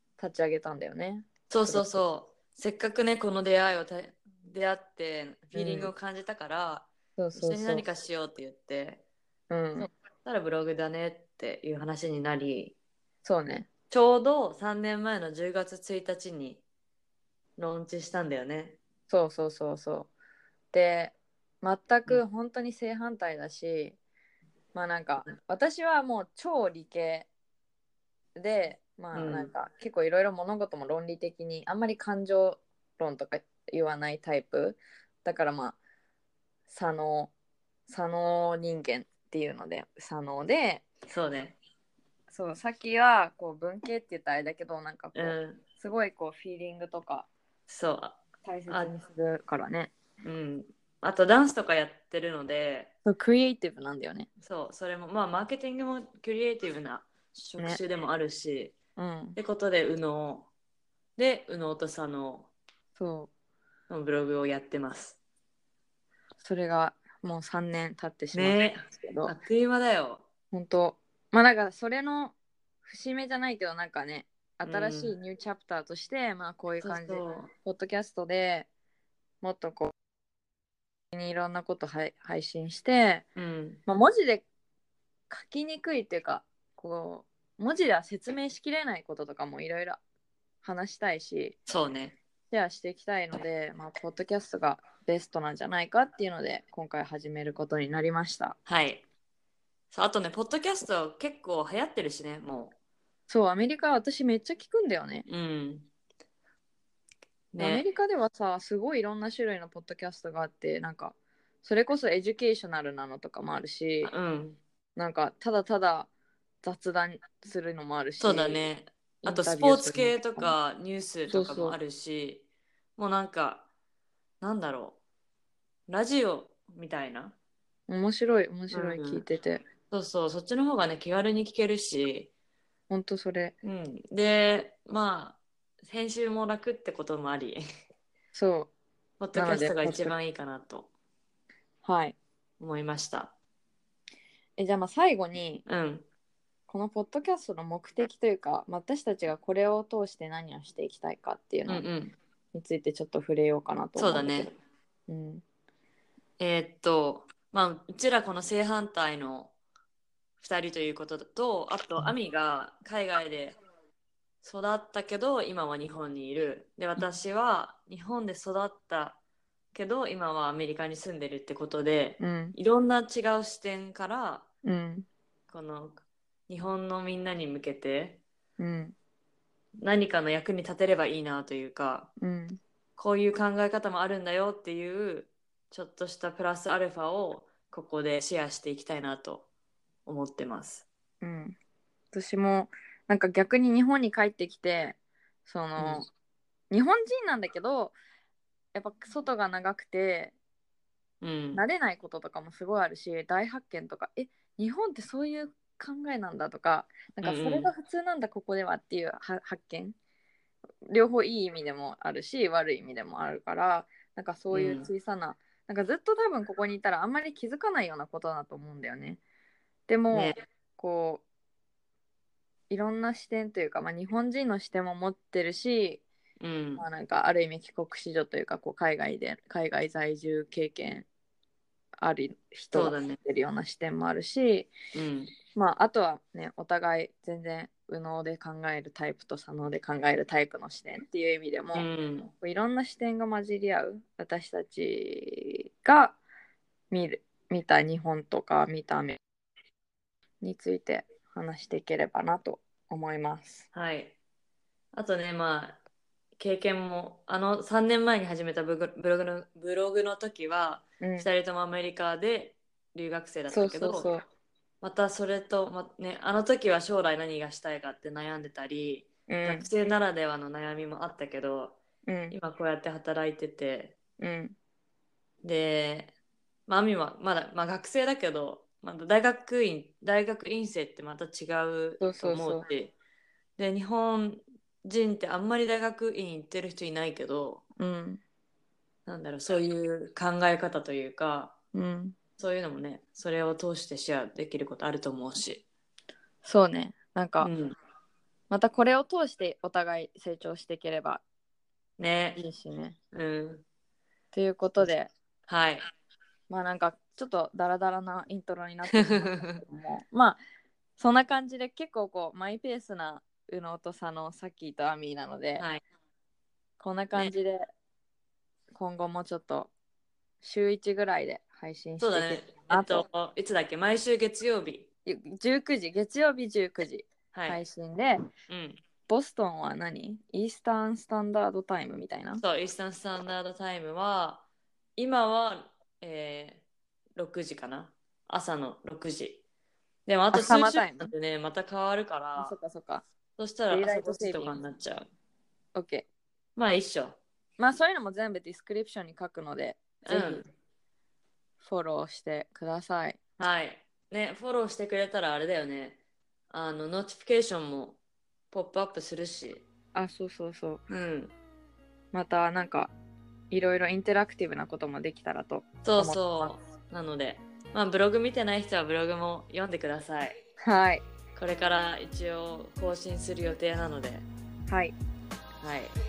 立ち上げたんだよねそうそうそうせっかくねこの出会いをた出会ってフィーリングを感じたから、そう一そ緒うにそ何うかしようって言ってうんたらブログだねっていう話になりそうねちょうど3年前の10月1日にローンチしたんだよねそうそうそうそうで全く本当に正反対だし、まあなんか私はもう超理系でまあうんなんか結構いろいろ物事も論理的にあんまり感情論とか言わないタイプだからまあ左脳左脳人間っていうので左脳でそうねそうさっきはこう文系って言ったらあれだけどなんかこう、うんすごいこうフィーリングとかそう大切にするからねうん、あとダンスとかやってるのでそうクリエイティブなんだよねそうそれもまあマーケティングもクリエイティブな職種でもあるし、うんってことで右脳で右脳と左脳そうのブログをやってます。それがもう3年経ってしまったんですけど、あっという間だよ。本当まあなんかそれの節目じゃないけどなんかね新しいニューチャプターとして、まあこういう感じそうそうポッドキャストでもっとこういろんなことはい配信して、うん。まあ、文字で書きにくいっていうかこう文字では説明しきれないこととかもいろいろ話したいしそうね。シェアしていきたいので、まあ、ポッドキャストがベストなんじゃないかっていうので今回始めることになりましたはい。そうあとね、ポッドキャスト結構流行ってるしね、もそうアメリカ私めっちゃ聞くんだよねう。うん。アメね。リカではさすごいいろんな種類のポッドキャストがあってなんかそれこそエデュケーショナルなのとかもあるしうん。なんかただただ雑談するのもあるしそうだね。あとスポーツ系とかニュースとかそうそうもあるしもうなんかなんだろうラジオみたいな面白い面白いうん聞いてて、そうそうそっちの方がね気軽に聞けるし、ほんとそれうん、でまあ編集も楽ってこともあ りそポッドキャストがなので一番いいかなとうはい思いましたえじゃあまあ最後にうんこのポッドキャストの目的というか、まあ私たちがこれを通して何をしていきたいかっていううんうのんについてちょっと触れようかなとそ思うだんけどねうんえーっとまあうちらこの正反対の2人ということとあと亜美が海外で育ったけど今は日本にいるで私は日本で育ったけど今はアメリカに住んでるってことでうんいろんな違う視点からうんこの日本のみんなに向けてうん何かの役に立てればいいなというかうんこういう考え方もあるんだよっていうちょっとしたプラスアルファをここでシェアしていきたいなと思ってます。うん、私もなんか逆に日本に帰ってきてその、日本人なんだけどやっぱ外が長くてうん、慣れないこととかもすごいあるし大発見とかえ日本ってそういう考えなんだとかなんかうんうんそれが普通なんだここではっていうは発見両方いい意味でもあるし悪い意味でもあるからなんかそういう小さな、なんかずっと多分ここにいたらあんまり気づかないようなことだと思うんだよね。でも、ねこういろんな視点というか、まあ、日本人の視点も持ってるし、うんまあ、なんかある意味帰国子女というかこう海外で海外在住経験ある人そうがだね。出るような視点もあるし、うん、まあ、あとはねお互い全然右脳で考えるタイプと左脳で考えるタイプの視点っていう意味でも、うこん、ういろんな視点が混じり合う私たちが見る見た日本とか見た目について話していければなと思います。はい。あとね、まあ、経験も、あの3年前に始めたブグブログのブログの時は、うん2、人ともアメリカで留学生だっそたうけそど、うそう。またそれと、まね、あの時は将来何がしたいかって悩んでたり、うん学生ならではの悩みもあったけど、うん今こうやって働いててうんでまあ亜美はまだ、まあ、学生だけど、まだ大学院大学院生ってまた違うそうとそう思そううしで日本人ってあんまり大学院行ってる人いないけどうんなんだろうそういう考え方というかうんそういうのもねそれを通してシェアできることあると思うし、そうねなんか、うん、またこれを通してお互い成長していければねいいしね。うんということで はいまあなんかちょっとダラダラなイントロになってしまったけども まあそんな感じで結構こうマイペースな宇野と佐野さっきとアミーなので、はいこんな感じで、今後もちょっと週1ぐらいで配信してそいうけだねえっといつだっけ毎週月曜日19時月曜日19時はい、配信で、うんボストンは何イースタンスタンダードタイムみたいなそう、イースタンスタンダードタイムは、今は、えー、6時かな。朝の6時。でもあとあ数サ週マータイム間でね、また変わるかあらそ、っかそっかそしたら朝デイライト5時とセービンかグになっちゃう。 OK まあ一緒。まあそういうのも全部ディスクリプションに書くのでうぜひん。フォローしてください、はい。ね、フォローしてくれたらあれだよね。あの、ノーティフィケーションもポップアップするし。あそうそうそううん。またなんかいろいろインタラクティブなこともできたらとそう思っそてう。なので、まあ、ブログ見てない人はブログも読んでください。はいこれから一応更新する予定なので、はいはい。